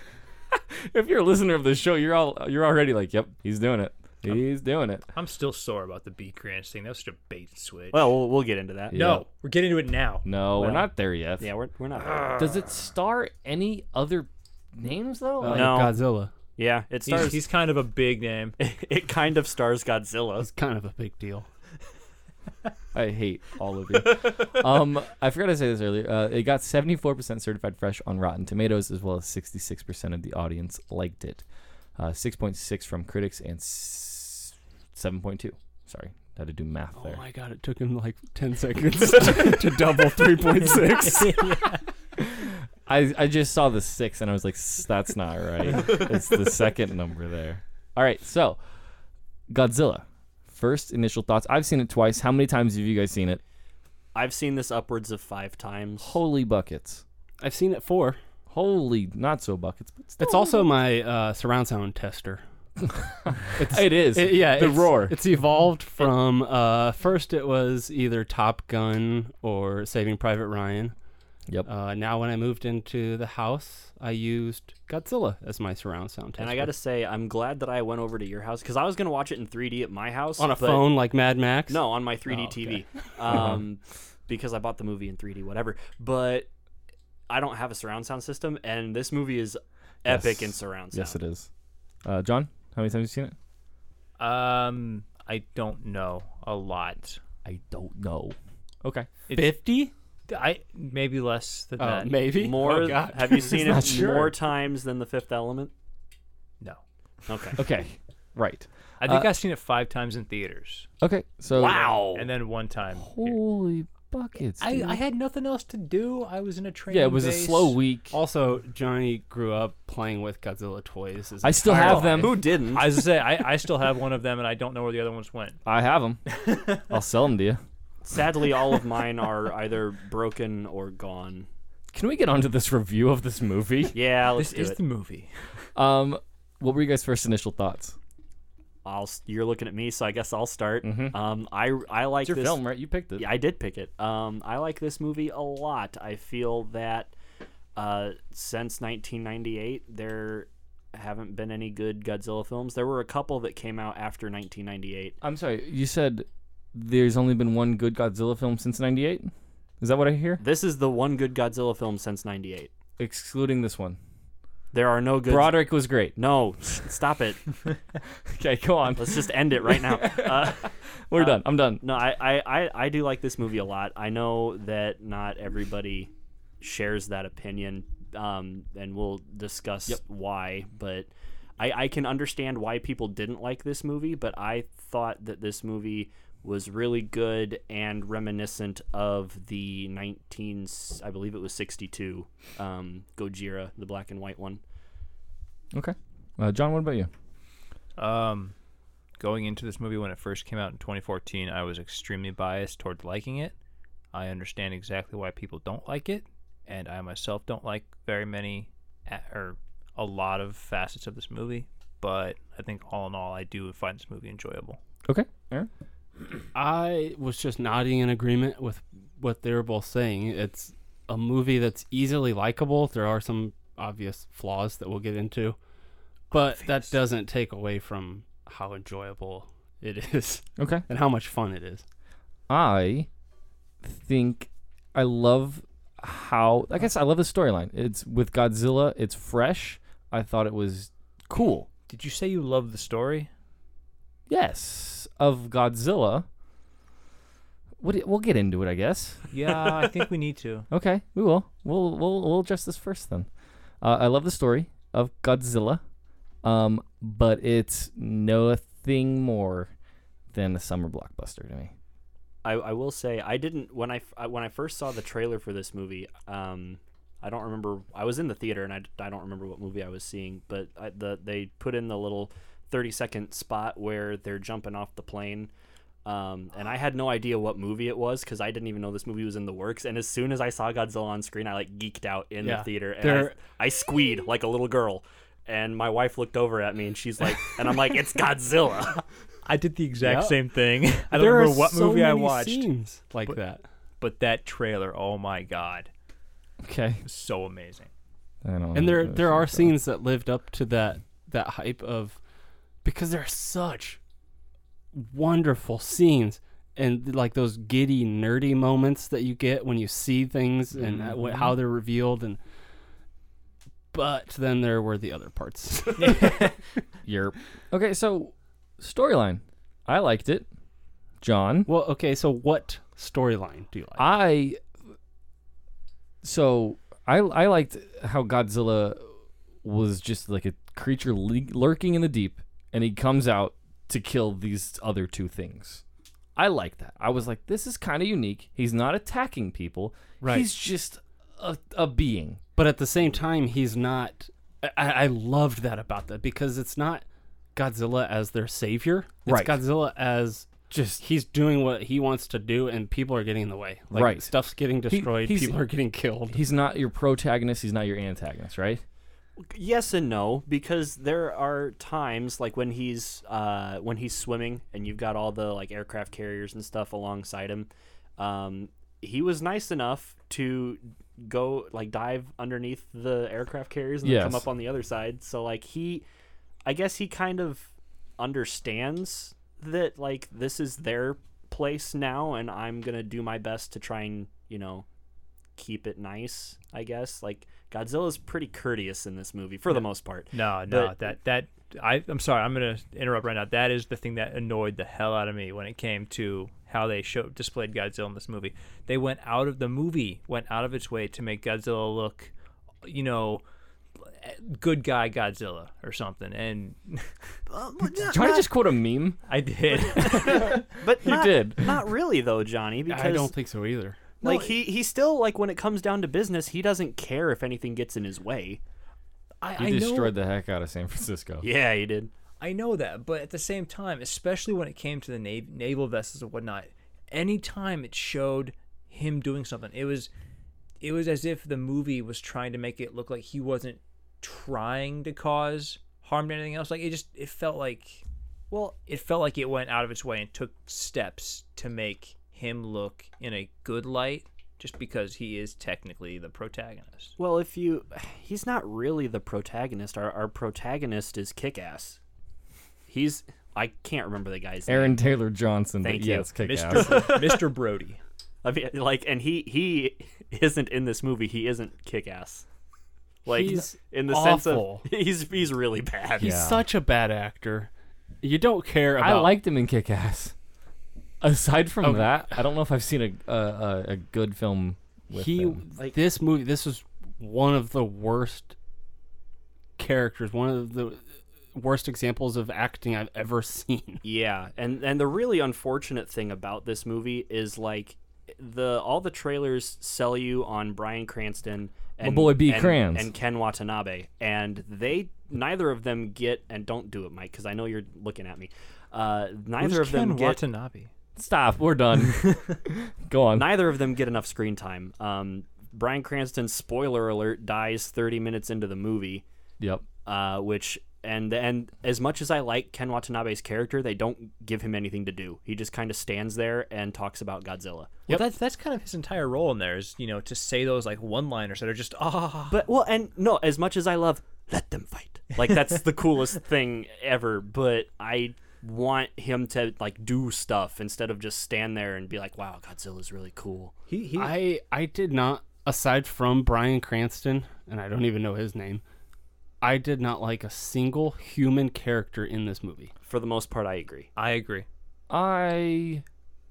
if you're a listener of the show, you're all you're already like, yep, he's doing it. He's doing it. I'm still sore about the B Grants thing. That was such a bait and switch. well, we'll, we'll get into that. no, Yeah. we're getting into it now. No, we're Well, not there yet. Yeah, we're we're not. Does it star any other names though? Like, like No. Godzilla. Yeah, it stars. He's, he's kind of a big name. it kind of stars Godzilla. It's kind of a big deal. I hate all of you. um, I forgot to say this earlier. Uh, it got 74% certified fresh on Rotten Tomatoes, as well as 66% of the audience liked it. Uh, 6.6 from critics and s- 7.2. Sorry, had to do math there. Oh my god, it took him like 10 seconds to, to double 3.6. I, I just saw the six and I was like, "S- that's not right. it's the second number there. All right, so Godzilla. First initial thoughts. I've seen it twice. How many times have you guys seen it? I've seen this upwards of five times. Holy buckets. I've seen it four. Holy not so buckets, but still. It's also my uh, surround sound tester. it is. It- yeah, the it's, roar. It's evolved from uh, first it was either Top Gun or Saving Private Ryan. Yep. Uh, now when I moved into the house, I used Godzilla as my surround sound tester. And I gotta say, I'm glad that I went over to your house because I was gonna watch it in 3D at my house on a but- phone like Mad Max. No, on my 3D Oh, okay. TV. Um, because I bought the movie in 3D, whatever. But I don't have a surround sound system, and this movie is epic Yes. in surround sound. yes, it is. Uh, John, how many times have you seen it? Um, I don't know a lot. I don't know. Okay. fifty. I maybe less than Uh, that. maybe More. Oh, God. Have you seen not it sure. more times than The Fifth Element? no, Okay. Okay. Right. I think I've seen it five times in theaters, Okay. So Wow. and then one time. here. Holy buckets. I, dude. I had nothing else to do. I was in a train. yeah, it was a base. slow week. Also, Johnny grew up playing with Godzilla toys. his I still entire have life. them. Who didn't? I was gonna say I, I still have one of them, and I don't know where the other ones went. I have them. I'll sell them to you. Sadly, all of mine are either broken or gone. Can we get onto this review of this movie? Yeah, let's This do is it. the movie. Um, what were you guys' first initial thoughts? I'll, s- you're looking at me, so I guess I'll start. Um, I I Mm-hmm. like It's your this. film, right? You picked it. Yeah, I did pick it. Um, I like this movie a lot. I feel that uh, since 1998, there haven't been any good Godzilla films. There were a couple that came out after 1998. I'm sorry. You said there's only been one good Godzilla film since '98. Is that what I hear? This is the one good Godzilla film since 98. Excluding this one. There are no good. Broderick was great. no, stop it. Okay, go on. Let's just end it right now. Uh, We're done. I'm done. No, I, I, I, I do like this movie a lot. I know that not everybody shares that opinion, um, and we'll discuss why, but I, I can understand why people didn't like this movie, but I thought that this movie was really good and reminiscent of the 19 I believe it was 62 um, Gojira the black and white one. Okay. Uh, John, what about you? Um, going into this movie when it first came out in 2014, I was extremely biased toward liking it. I understand exactly why people don't like it, and I myself don't like very many a- or a lot of facets of this movie. But I think all in all, I do find this movie enjoyable. Okay. Aaron? I was just nodding in agreement with what they were both saying. It's a movie that's easily likable. There are some obvious flaws that we'll get into, but that doesn't take away from how enjoyable it is Okay. and how much fun it is. I think I love how I guess I love the storyline. It's with Godzilla. It's fresh. I thought it was cool. Did you say you love the story? Yes, of Godzilla. What we'll get into it, I guess. Yeah, I think we need to. Okay, we will. We'll we'll we'll address this first then. Uh, I love the story of Godzilla, um, but it's nothing more than a summer blockbuster to me. I, I will say I didn't when I, f- I- when I first saw the trailer for this movie. Um, I don't remember. I was in the theater and I, d- I don't remember what movie I was seeing, but I, the they put in the little thirty second spot where they're jumping off the plane. Um, and I had no idea what movie it was because I didn't even know this movie was in the works. And as soon as I saw Godzilla on screen, I like geeked out in Yeah. the theater and There- I, I squeed like a little girl. And my wife looked over at me and she's like, and I'm like, it's Godzilla. I did the exact Yeah. same thing. I don't There are remember what so movie I many watched, scenes like But- that. but that trailer, oh my god, Okay. it was so amazing. I don't and there know. there are scenes that lived up to that that hype of because there are such wonderful scenes and like those giddy nerdy moments that you get when you see things and uh, wh- how they're revealed and but then there were the other parts Yerp. Okay, so storyline. I liked it. John. well okay so what storyline do you like I so I I liked how Godzilla was just like a creature le- lurking in the deep, and he comes out to kill these other two things. I like that. I was like, this is kind of unique. He's not attacking people. Right. He's just a, a being. but at the same time he's not I, I loved that about that because it's not godzilla as their savior it's Right. godzilla as just he's doing what he wants to do and people are getting in the way like Right. stuff's getting destroyed he's- people are getting killed He's not your protagonist. He's not your antagonist, right? yes and no because there are times like when he's uh, when he's swimming and you've got all the like aircraft carriers and stuff alongside him um, he was nice enough to go like dive underneath the aircraft carriers and then come Yes. up on the other side so like he i guess he kind of understands that like this is their place now and i'm gonna do my best to try and you know keep it nice, I guess. Like Godzilla's pretty courteous in this movie for the most part. No, no, But- that that I I'm sorry, I'm gonna interrupt right now. That is the thing that annoyed the hell out of me when it came to how they showed displayed Godzilla in this movie. They went out of the movie, went out of its way to make Godzilla look, you know, good guy Godzilla or something. And Trying to just quote a meme. I did. But you did. not really though, Johnny, because i don't think so either like he he still like when it comes down to business, he doesn't care if anything gets in his way. I, He I know, destroyed the heck out of San Francisco. Yeah, he did. I know that, but at the same time, especially when it came to the nav- naval vessels and whatnot, any time it showed him doing something, it was it was as if the movie was trying to make it look like he wasn't trying to cause harm to anything else. Like it just it felt like Well, it felt like it went out of its way and took steps to make him look in a good light, just because he is technically the protagonist. well, if you he's not really the protagonist. Our our protagonist is Kick-Ass. He's I can't remember the guy's name. Aaron Taylor Johnson. but Thank you. yes, kick ass. Mr. Mr. Brody. I mean, like, and he he isn't in this movie. He isn't kick ass. Like He's in the awful. sense of he's he's really bad. he's such a bad actor you don't care about I liked him in Kick Ass. Aside from that, I don't know if I've seen a a, a, a good film. With he him. this movie this is one of the worst characters one of the worst examples of acting i've ever seen Yeah, and and the really unfortunate thing about this movie is like the all the trailers sell you on Brian Cranston and boy, B. and- Kranz. and Ken Watanabe, and they neither of them get and don't do it, Mike, because I know you're looking at me. Uh, neither of them get Watanabe. Stop. We're done. Go on. neither of them get enough screen time. Um, Brian Cranston, spoiler alert, dies 30 minutes into the movie, Yep. uh, which and and as much as I like Ken Watanabe's character, they don't give him anything to do. He just kind of stands there and talks about Godzilla. Well, that's that's kind of his entire role in there is you know to say those like one liners that are just ah. But well, and no, as much as I love let them fight, like that's the coolest thing ever. But I want him to like do stuff instead of just stand there and be like, "Wow, Godzilla's really cool." he he i i did not aside from brian cranston and i don't even know his name i did not like a single human character in this movie For the most part, I agree. I agree. I